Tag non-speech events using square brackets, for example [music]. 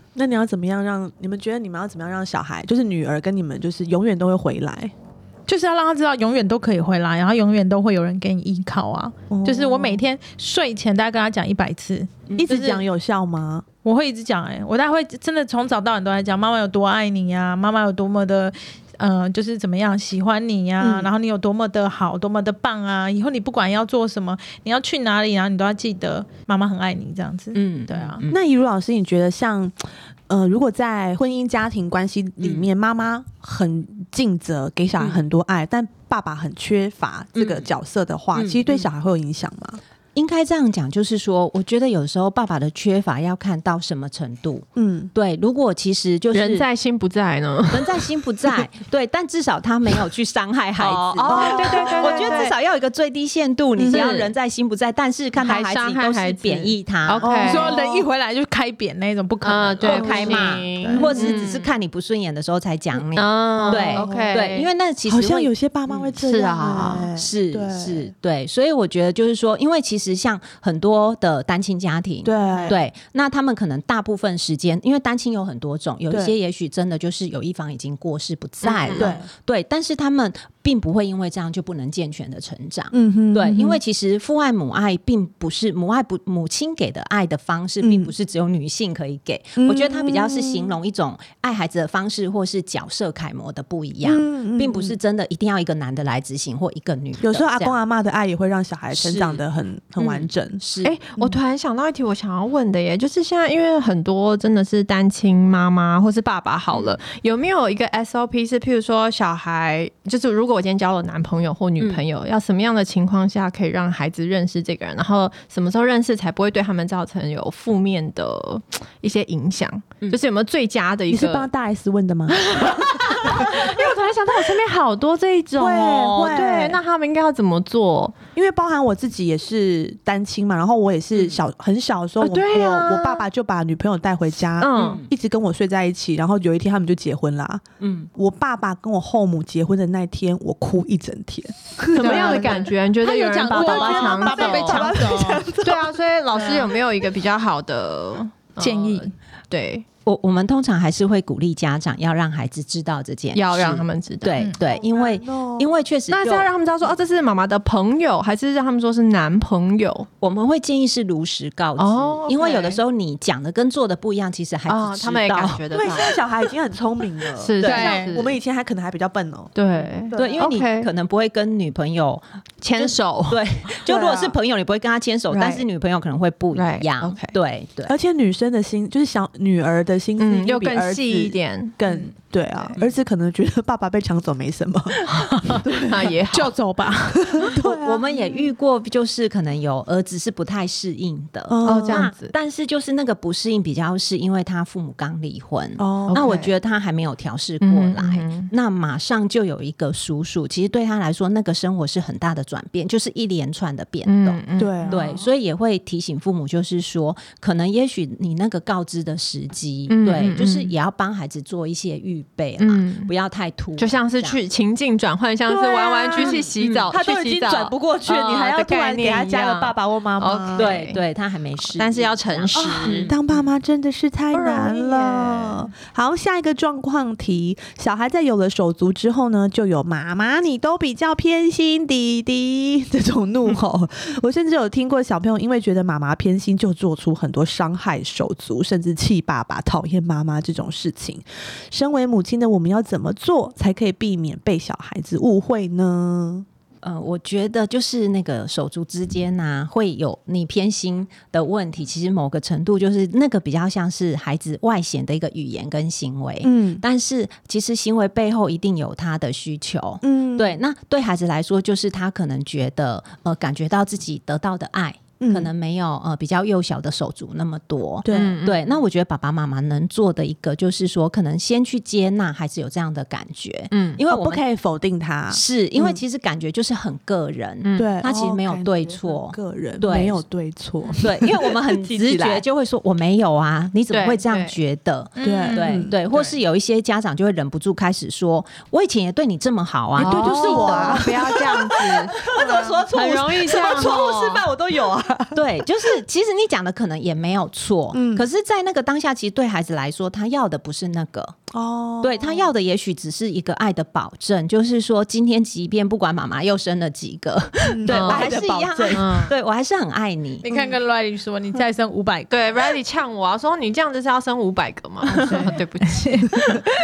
那你要怎么样让你们觉得你们要怎么样让小孩，就是女儿跟你们就是永远都会回来？就是要让他知道永远都可以回来，然后永远都会有人给你依靠啊。哦就是我每天天睡前大概跟他讲一百次，一直就是讲有效吗？我会一直讲哎、我大概会真的从早到晚都在讲妈妈有多爱你呀、妈妈有多么的。呃，就是怎么样喜欢你呀、嗯然后你有多么的好，多么的棒啊！以后你不管要做什么，你要去哪里，然后你都要记得妈妈很爱你这样子。嗯对啊嗯那怡如老师，你觉得像，呃，如果在婚姻家庭关系里面，妈妈很尽责，给小孩很多爱，但爸爸很缺乏这个角色的话，嗯其实对小孩会有影响吗？应该这样讲，就是说，我觉得有时候爸爸的缺乏要看到什么程度。嗯，对，如果其实就是人在心不在呢，人在心不 [laughs] 在，对，但至少他没有去伤害孩哦子。哦对对对嗯我觉得至少要有一个最低限度，你不要是人在心不在，但是看到还孩伤子害都孩是子贬义他。嗯 OK 你哦说人一回来就开扁那种，不可能。嗯，对，不开嘛骂，或者是只是看你不顺眼的时候才讲你。啊，对，OK，对，因为那其实好像会有些爸妈会这是样、啊哎，是对是，对，所以我觉得就是说，因为其实像很多的单亲家庭，对，对，那他们可能大部分时间，因为单亲有很多种，有对一些也许真的就是有一方已经过世不在了，嗯对，对，但是他们并不会因为这样就不能健全的成长。嗯哼对，因为其实父爱母爱并不是母爱不母亲给的爱的方式，并嗯不是只有女性可以给。我觉得它比较是形容一种爱孩子的方式，或是角色楷模的不一样，嗯嗯并不是真的一定要一个男的来执行或一个女的这样。嗯有时候阿公啊阿妈的爱也会让小孩成长的很很完整。是哎、我突然想到一题，我想要问的耶，就是现在因为很多真的是单亲妈妈或是爸爸好了，有没有一个 SOP 是，譬如说小孩，就是如果我今天交了男朋友或女朋友，要什么样的情况下可以让孩子认识这个人，然后什么时候认识才不会对他们造成有负面的嘖一些影响？就是有没有最佳的一你是个？帮大 S 问的 [laughs] 吗？因为我突然想到，我身边好多这一种哦、会会对，那他们应该要怎么做？因为包含我自己也是单亲嘛，然后我也是嗯小、很小的时候，哦啊我、对啊我我爸爸就把女朋友带回家，嗯，一直跟我睡在一起，然后有一天他们就结婚啦。嗯，我爸爸跟我后母结婚的那天，我哭一整天。什么样的感觉？你觉得有人把宝宝抢爸爸被走？抢走， [laughs] 对啊，所以老师有没有一个比较好 [laughs] 的呃建议对，嗯我我们通常还是会鼓励家长要让孩子知道这件事，要让他们知道。对嗯对，因为哦因为确实那就是要让他们知道说，哦，这是妈妈的朋友，还是让他们说是男朋友？我们会建议是如实告知，哦，OK 因为有的时候你讲的跟做的不一样，其实孩哦子，知道。他们也感觉因得到为，现在小孩已经很聪明了，是对是是我们以前还可能还比较笨哦、对对，因啊为你 OK 可能不会跟女朋友，牵手，对，对就啊如果是朋友，你不会跟他牵手， Right 但是女朋友可能会不一样啊 Right，OK。对对，而且女生的心就是小女儿的心思嗯，一定又比更儿细一子点，嗯更对啊，儿子可能觉得爸爸被抢走没什么， [laughs] 那也好。就走吧。 [laughs] 对啊我们也遇过，就是可能有儿子是不太适应的。嗯哦，这样那子，但是就是那个不适应，比较是因为他父母刚离婚，哦，那 OK 我觉得他还没有调试过嗯来，那马上就有一个叔叔，其实对他来说，那个生活是很大的转变，就是一连串的变动。嗯，嗯对，啊对，所以也会提醒父母，就是说，可能也许你那个告知的时机，嗯对，嗯就是嗯也要帮孩子做一些预备啦，嗯不要太突然，就像是这样去情境转换，像是对啊玩玩具去洗澡，他都去已洗经澡转不过去了，嗯你还要的突然概给念他一加样哦个爸爸或妈妈， OK 对对，他还没适应，但是要诚实。嗯当爸妈真的是太不容难易了。好，下一个状况题：小孩在有了手足之后呢，就有“妈妈，你都比较偏心弟弟” [laughs] 这种怒 [laughs] 吼。我甚至有听过小朋友因为觉得妈妈偏心，就做出很多伤害手足，甚至气爸爸、讨厌妈妈这种事情。身为母亲的我们要怎么做才可以避免被小孩子误会呢？呃，我觉得就是那个手足之间呐、会有你偏心的问题。其实某个程度就是那个比较像是孩子外显的一个语言跟行为，嗯但是其实行为背后一定有他的需求。嗯，对，那对孩子来说，就是他可能觉得呃，感觉到自己得到的爱，嗯，可能没有呃比较幼小的手足那么多。对，嗯对，那我觉得爸爸妈妈能做的一个，就是说，可能先去接纳孩子有这样的感觉，嗯因为哦我不们可以否定他。是因为嗯其实感觉就是很个人，嗯对，他其实哦没有感对觉错很个人对没有对错， [laughs] 对，因为我们很记直起来觉就会说我没有啊，你怎么对会这样对觉得？对嗯对对，或是有一些家长就会忍不住开始说，我以前也对你这么好啊，哎对就是我啊哦不要这样子，我怎么说错误？很容易这样什么错误哦示范我都有啊。对，就是其实你讲的可能也没有错，嗯可是，在那个当下，其实对孩子来说，他要的不是那个，哦对他要的也许只是一个爱的保证，就是说，今天即便不管妈妈又生了几个，对嗯我还爱是的一保样证，嗯， [laughs] 对我还是很爱你。你看跟 Riley 说，你再生五百个，对 r e a d y 呛我啊，说你这样子是要生五百个吗？我说哦对不 [laughs] 起，